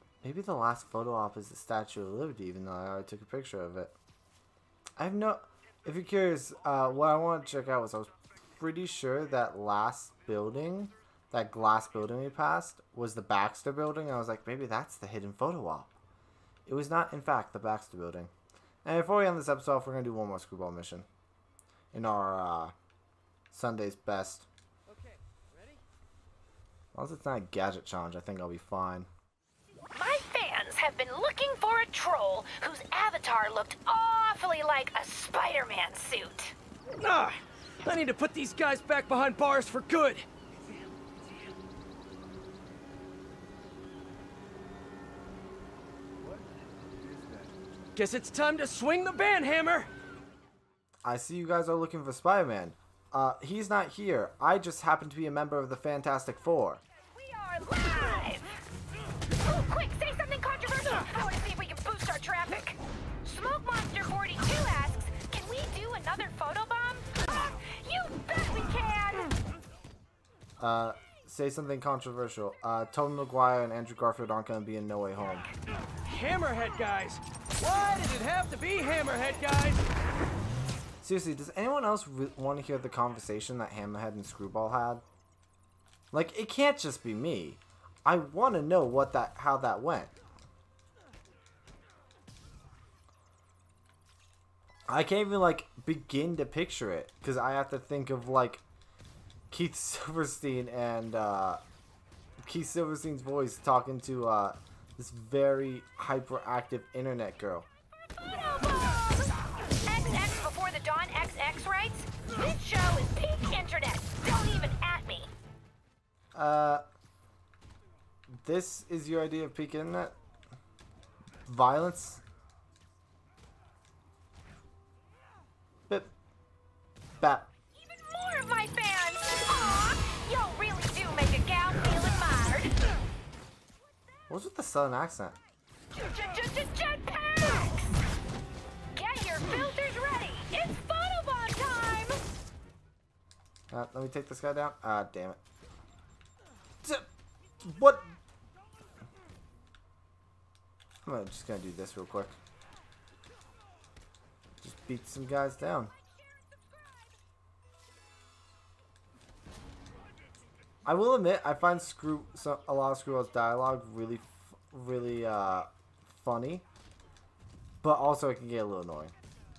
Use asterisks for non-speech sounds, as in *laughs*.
maybe the last photo op is the Statue of Liberty, even though I already took a picture of it. I have no. If you're curious, uh, what I want to check out was I was pretty sure that last building, that glass building we passed, was the Baxter building. I was like, maybe that's the hidden photo op. It was not, in fact, the Baxter building. And before we end this episode, off, we're going to do one more screwball mission. In our uh, Sunday's best. Okay, ready? As long as it's not a gadget challenge, I think I'll be fine. My fans have been looking for a troll whose avatar looked awfully like a Spider-Man suit. Ah! I need to put these guys back behind bars for good. Guess it's time to swing the band hammer. I see you guys are looking for Spider-Man. Uh, he's not here. I just happen to be a member of the Fantastic Four. We are live! Oh, quick, say something controversial. I want to see if we can boost our traffic. Smoke Monster 42 asks, can we do another photobomb? Ah, you bet we can! Uh, say something controversial. Uh, Tobey Maguire and Andrew Garfield aren't going to be in No Way Home. Hammerhead guys. Why did it have to be Hammerhead guys? Seriously, does anyone else want to hear the conversation that Hammerhead and Screwball had? Like, it can't just be me. I want to know what that, how that went. I can't even like begin to picture it because I have to think of like Keith *laughs* Silverstein and uh, Keith Silverstein's voice talking to uh, this very hyperactive internet girl. XX before the dawn XX writes, this show is peak internet. Don't even at me. Uh, this is your idea of peak internet? Violence? Bip. Bap. What's with the southern accent? Jetpacks! Get your filters ready. It's photobomb time. Uh, let me take this guy down. Ah, damn it. What? I'm just gonna do this real quick. Just beat some guys down. I will admit, I find Screw a lot of Screwball's dialogue really, really uh, funny, but also it can get a little annoying.